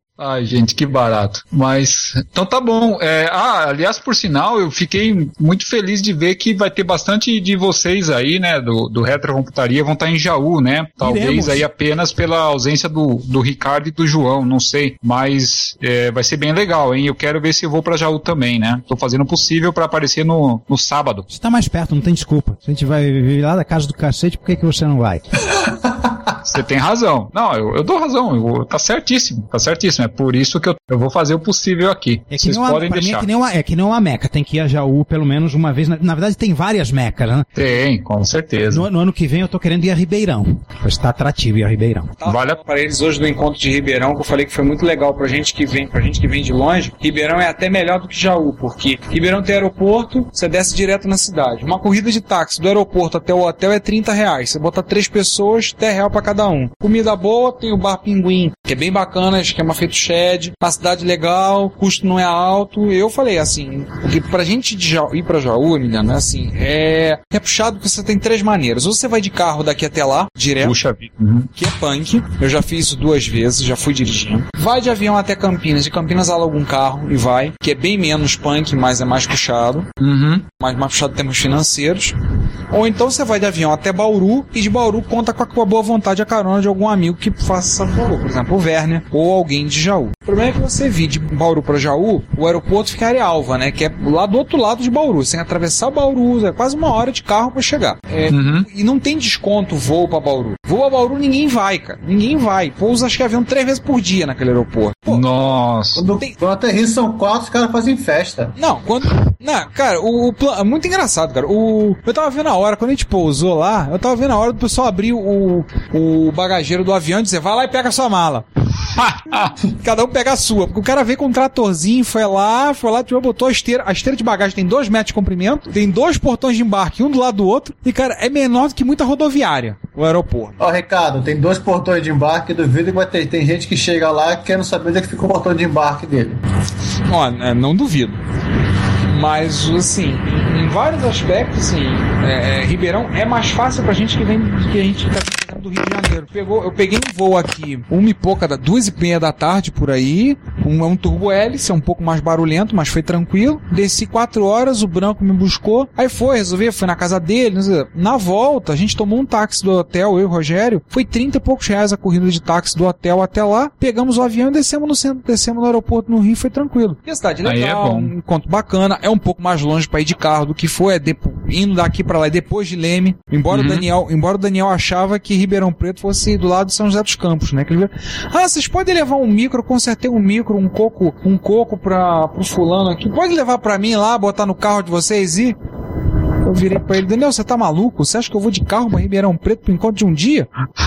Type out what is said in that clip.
Ai, gente, que barato. Mas, então tá bom. É, ah, aliás, por sinal, eu fiquei muito feliz de ver que vai ter bastante de vocês aí, né, do, do Retrocomputaria, vão estar em Jaú, né? Talvez Iremos. aí apenas pela ausência do, do Ricardo e do João, não sei. Mas é, vai ser bem legal, hein? Eu quero ver se eu vou pra Jaú também, né? Tô fazendo o possível pra aparecer no, no sábado. Você tá mais perto, não tem desculpa. Se a gente vai vir lá da casa do cacete, por que, que você não vai? Você tem razão. Não, eu, eu dou razão. Eu- tá certíssimo, tá certíssimo. É por isso que eu, eu vou fazer o possível aqui. É que Vocês nem uma, podem pra mim deixar. é que, nem uma, é que nem uma meca, tem que ir a Jaú pelo menos uma vez. Na, na verdade, tem várias mecas, né? Tem, com certeza. No, no ano que vem eu tô querendo ir a Ribeirão. Vai estar atrativo ir a Ribeirão. Vale a Para eles hoje do encontro de Ribeirão, que eu falei que foi muito legal pra gente que vem, pra gente que vem de longe, Ribeirão é até melhor do que Jaú, porque Ribeirão tem aeroporto, você desce direto na cidade. Uma corrida de táxi do aeroporto até o hotel é 30 reais. Você bota três pessoas, 10 reais pra cada um. Comida boa, tem o bar pinguim, que é bem bacana, esquema feito shed, uma cidade legal, custo não é alto. Eu falei assim, porque pra gente de Jaú, ir pra Jaú, Emiliano, é assim, é, é puxado porque você tem três maneiras. Ou você vai de carro daqui até lá, direto Puxa vida. uhum. que é punk. Eu já fiz isso duas vezes, já fui dirigindo. Vai de avião até Campinas, de Campinas aluga um carro e vai, que é bem menos punk, mas é mais puxado. Uhum. Mas mais puxado em termos financeiros. Ou então você vai de avião até Bauru e de Bauru conta com a, com a boa vontade e a carona de algum amigo que faça essa favor, por exemplo, o Werner ou alguém de Jaú. O problema é que você vir de Bauru para Jaú, o aeroporto fica em Arealva, né? Que é lá do outro lado de Bauru. Você tem que atravessar Bauru, é quase uma hora de carro para chegar. É, E não tem desconto voo para Bauru. Voo a Bauru ninguém vai, cara. Ninguém vai. Pousa acho que avião três vezes por dia naquele aeroporto. Nossa. Quando, quando aterrissa são quatro, os caras fazem festa. Não, quando. Não, cara, o, o plan- É muito engraçado, cara. O... Eu tava vendo a hora, quando a gente pousou lá, eu tava vendo a hora do pessoal abrir o, o bagageiro do avião e dizer, vai lá e pega a sua mala. Cada um pega a sua. Porque o cara veio com um tratorzinho, foi lá, foi lá, tirou, botou a esteira. A esteira de bagagem tem dois metros de comprimento, tem dois portões de embarque, um do lado do outro. E, cara, é menor do que muita rodoviária o aeroporto. Ó, recado, tem dois portões de embarque, duvido que vai ter. Tem gente que chega lá querendo saber onde é que fica o portão de embarque dele. Ó, é, não duvido. Mas, assim, em, em vários aspectos, assim, é, é, Ribeirão é mais fácil pra gente que vem que a gente tá vindo do Rio de Janeiro. Pegou, eu peguei um voo aqui, uma e pouca, da, duas e meia da tarde por aí, um, é um turbo hélice, é um pouco mais barulhento, mas foi tranquilo. Desci quatro horas, o branco me buscou, aí foi, resolvi, fui na casa dele, não sei, na volta, a gente tomou um táxi do hotel, eu e o Rogério, foi 30 e poucos reais a corrida de táxi do hotel até lá, pegamos o avião e descemos no centro, descemos no aeroporto no Rio, foi tranquilo. E a cidade Aí é legal, bom. um encontro bacana, é um pouco mais longe pra ir de carro do que foi, é depo- indo daqui pra lá, é depois de Leme, embora o Uhum. Daniel, embora o Daniel achava que Ribeirão Preto fosse do lado de São José dos Campos, né? Que ele... Ah, vocês podem levar um micro, eu consertei um micro, um coco, um coco para pro fulano aqui. Pode levar pra mim lá, botar no carro de vocês e eu virei pra ele, Daniel, você tá maluco? Você acha que eu vou de carro pra Ribeirão Preto pro encontro de um dia?